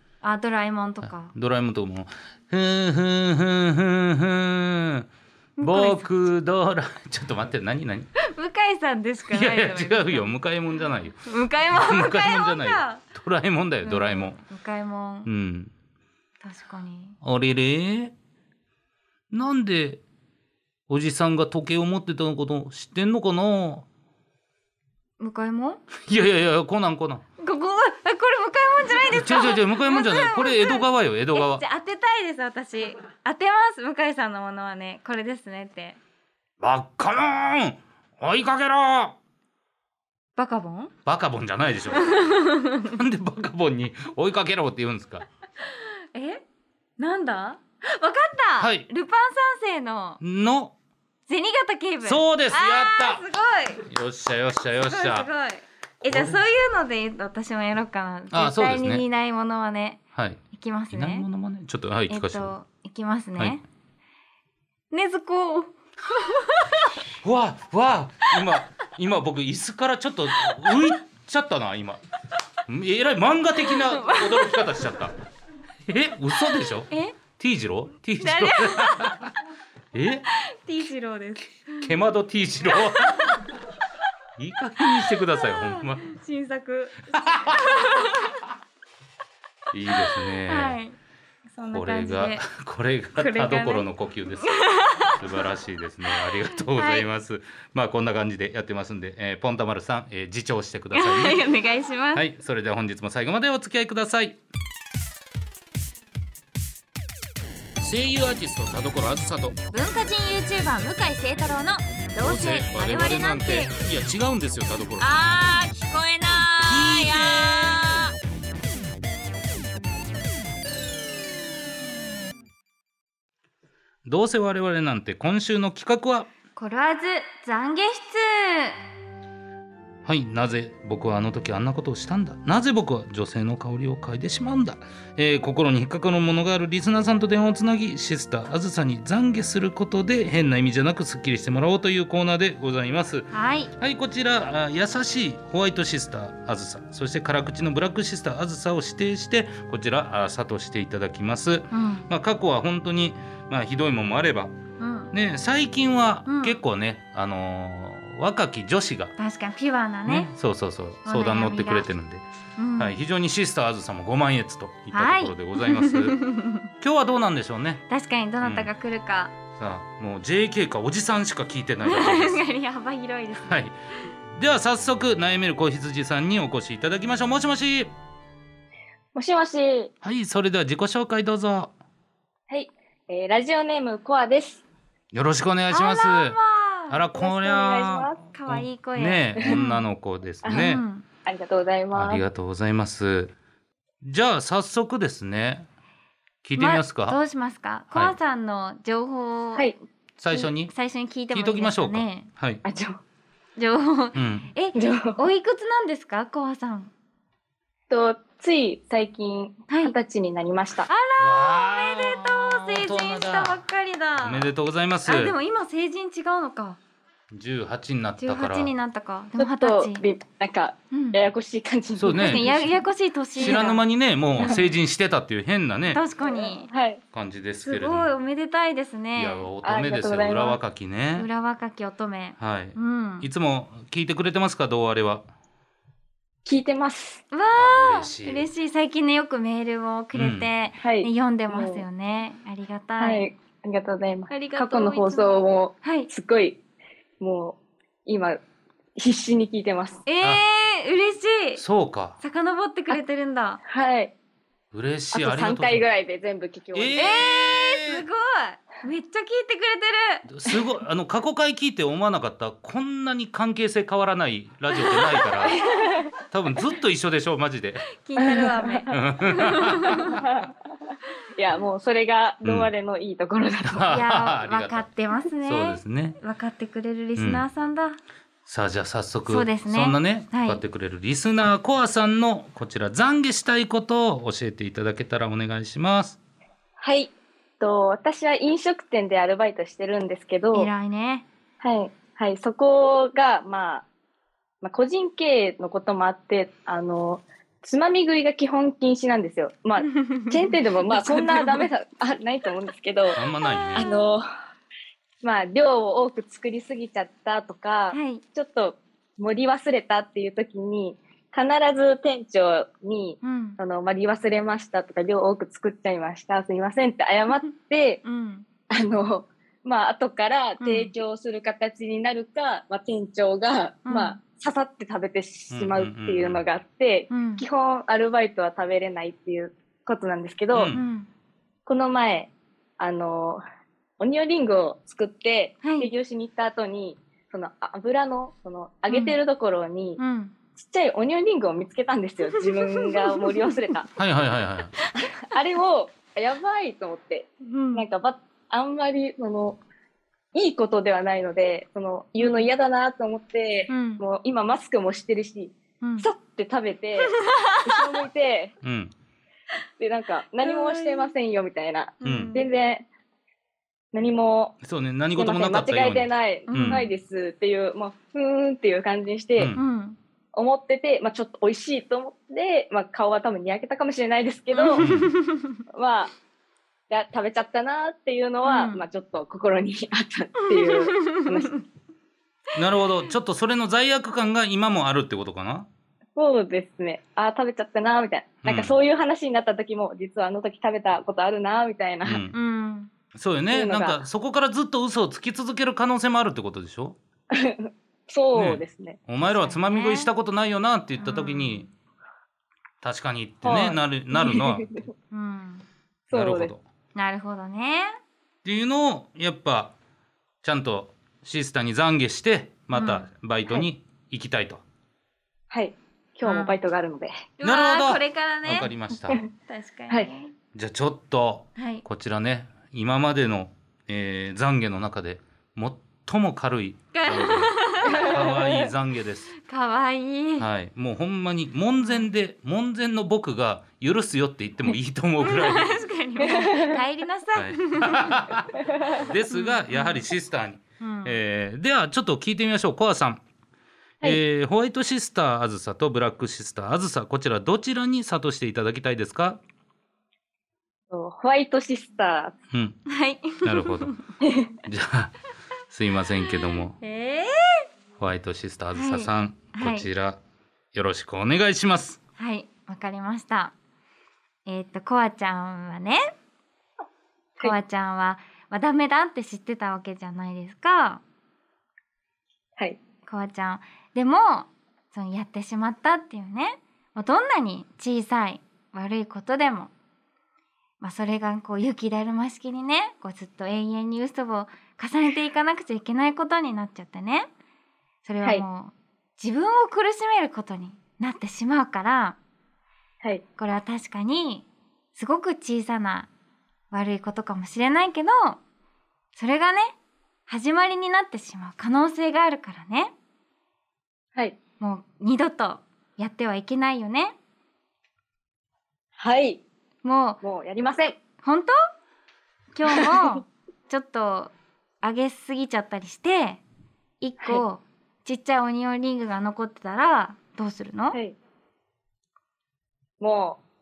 あドラえもんとか。ドラえもんとかもふんふんふんふんふん。僕ドラちょっと待って何何。向井さんでしかないいやいや違うよ向井もんじゃないよ。向井もん向井もんじゃないよ。ドラえもんだよ、ドラえもん。向井もん。うん。確かに。あれれ。なんでおじさんが時計を持ってたのこと知ってんのかな向井もいやいやいやコナンコナンこここれ向井もんじゃないですか違う違う向井もんじゃないこれ江戸川よ江戸川じゃ当てたいです私当てます向井さんのものはねこれですねってバカモン追いかけろバカボンバカボンじゃないで しょなんでバカボンに追いかけろって言うんですかえなんだわかった、はい、ルパン三世のの銭形警部そうですやったすごいよっしゃよっしゃよっしゃすごいえじゃあそういうので私もやろうかな絶対にいないものはね、ね、はいいきますねいないものはねちょっとはいえっといきますね、はい、ねずこわわ今今僕椅子からちょっと浮 いちゃったな今えらい漫画的な驚き方しちゃったえ嘘でしょえ T 次郎 T 次郎誰 え T 次郎ですケマド T 次郎 いい加減にしてくださいほんま新作いいですね、はいそんなこれ感じでがこれがこれが田ね所の呼吸です、素晴らしいですねありがとうございます、まあこんな感じでやってますんで、えー、ポンタマルさん、えー、自重してくださいねはい お願いします、はい、それでは本日も最後までお付き合いください。声優アーティスト田所あずさと文化人 YouTuber 向井聖太郎のどうせ我々なんていや違うんですよ田所あー聞こえないやどうせ我々なんて今週の企画はーコロワーズ懺悔室はいなぜ僕はあの時あんなことをしたんだなぜ僕は女性の香りを嗅いでしまうんだ、えー心に引っかかるものがあるリスナーさんと電話をつなぎシスターあずさに懺悔することで変な意味じゃなくスッキリしてもらおうというコーナーでございますはいはいこちらあ優しいホワイトシスターあずさそして辛口のブラックシスターあずさを指定してこちらあさとしていただきます、うんまあ、過去は本当に、まあ、ひどいもんもあれば、うんね、最近はうん結構ね、あのー若き女子が、確かにピュアなねそうそうそうお悩みが相談乗ってくれてるんで、うんはい、非常にシスターあずさもご満悦といったところでございます、今日はどうなんでしょうね 確かにどなたが来るか、さあもう JK かおじさんしか聞いてないわけ です確かに幅広いですねはいでは早速悩める子羊さんにお越しいただきましょうもしもしもしもし、えはい、それでは自己紹介どうぞ。ーラジオネームコアです。よろしくお願いします。ああら,、まあ、ら、こりゃよろしくお願いします。可愛い声ねえ、うん女の子ですうね。んありがとうございまあす。りがとうございます。じゃあ早速ですね。聞いてみますか。どうしますか、コアさんの情報をはい。最初に最初に聞いてもい聞いいですとか、ね、きましょうか。はい。あ、ちょ、情報うん。えちょ、おいくつなんですかコアさんと、つい最近、はい二十歳になりました。あお成人したばっかりだおめでとうございますあ。でも今成人違うのか十八になったから18。になったかでちもょっ二と十歳、び、なんか、うん、ややこしい感じに。そうね確かにやややこしい年だ知らぬ間にね、もう成人してたっていう変な ね、確かにはい。感じですけすれどごいも。おめでたいですいねや、乙女ですよ。ありがとうございます裏若きね。裏若き乙女はい。うんいつも聞いてくれてますか、どうあれは。聞いてます。わああ嬉しい嬉しい最近ねよくメールをくれて、うんねはい。読んでますよねありがた、はいい。ありがとうございますあり。がとう過去の放送も、はいすっごい、もう、今、必死に聞いてます。えー、嬉しいそうか。遡ってくれてるんだはい。嬉しあい。とありがと三うござ回いぐます。らいで全部聞き終わり。すえごいめっちゃ聞いてくれてるー、すごい。あの過去回聞いて思わなかった。こんなに関係性変わらないラジオってないから。多分ずっと一緒でしょう。マジで。聞いてる わめいや、もう、それが、どうあれのいいところだ と。いや分かってますたねそうですね。分かってくれるリスナーさんだ、さあじゃあ早速そうですねんなねはい分かってくれるリスナーコアさんのこちら懺悔したいことを教えていただけたらお願いします。はい。と私は飲食店でアルバイトしてるんですけど、はい、偉いねはい、そこが、まあ、まあ、個人経営のこともあって、あの、つまみ食いが基本禁止なんですよ。まあ、チェーン店でも、まあ、そんなダメだ、あ、ないと思うんですけど、あんまないあね。の、まあ、量を多く作りすぎちゃったとか、はいちょっと盛り忘れたっていう時に、必ず店長に、うんあの、盛り忘れましたとか、量多く作っちゃいました、すいませんって謝って、うんあの、まあ、後から提供する形になるか、まあ、店長が、うんまあ、ささって食べてしまうっていうのがあって、うん基本アルバイトは食べれないっていうことなんですけど、うんこの前、あの、オニオンリングを作って、はい提供しに行った後に、その油の、その揚げてるところに、うんちっちゃいオニオンリングを見つけたんですよ。自分が盛り忘 れた。はいはいはいはい。あれを、やばいと思って、うんなんかば、あんまり、その、いいことではないので、その、言うの嫌だなと思って、うんもう今マスクもしてるし、うんさって食べて、後ろ向いて、うん。で、なんか、何もしてませんよ、みたいな。うん全然、何も、そうね何事もなかったよう間違えにて。ない、うんないですっていう、まあ、ふーんっていう感じにして、うんうん思ってて、まあ、ちょっと美味しいと思って、まあ、顔は多分にやけたかもしれないです けど、うんまあいや食べちゃったなっていうのは、うんまあ、ちょっと心にあったって いう話なるほどちょっとそれの罪悪感が今もあるってことかなそうですねあー食べちゃったなみたいななんうんかそういう話になった時も、実はあの時食べたことあるなみたいな、うんうんそうよっていねうなんのがかそこからずっと嘘をつき続ける可能性もあるってことでしょそうですねお前らはつまみ食いしたことないよなって言った時に、うん確かにってね、はいなるなるの はうんなるそうほですど。っなるほどねていうのをやっぱちゃんとシスターに懺悔してまたバイトに行きたいと。はい今日もバイトがあるので、なるほどうわーこれからわ、ねかりました。確かにはねいじゃあちょっとはい こちらね今までの、えー、懺悔の中で最も軽い懺悔です可愛い懺悔です。かわいいはい、もうほんまに門前で門前の僕が許すよって言ってもいいと思うぐらい。確かにもう帰りなさい、はい、ですがやはりシスターに、うんえーではちょっと聞いてみましょうコアさん、はいえーホワイトシスターあずさとブラックシスターあずさこちらどちらに諭していただきたいですかそうホワイトシスタうんはいなる ほどじゃあすいませんけどもえー、ホワイトシスターあずささはん、いはいこちらよろしくお願いしますはいわかりましたえーっとコアちゃんはねはいコアちゃんは、まあ、ダメだって知ってたわけじゃないですかーはいコアちゃんでもそのやってしまったっていうねもうどんなに小さい悪いことでも、まあ、それがこう雪だるま式にねこうずっと永遠に嘘を重ねていかなくちゃいけないことになっちゃってねそれはもう、自分を苦しめることになってしまうからはいこれは確かにすごく小さな悪いことかもしれないけどそれがね始まりになってしまう可能性があるからね。はいもう二度とやってはいけないよね。はいもうもうやりません本当今日もちょっと上げすぎちゃったりして一個、ちっちゃいオニオンリングが残ってたらどうするの、はいもう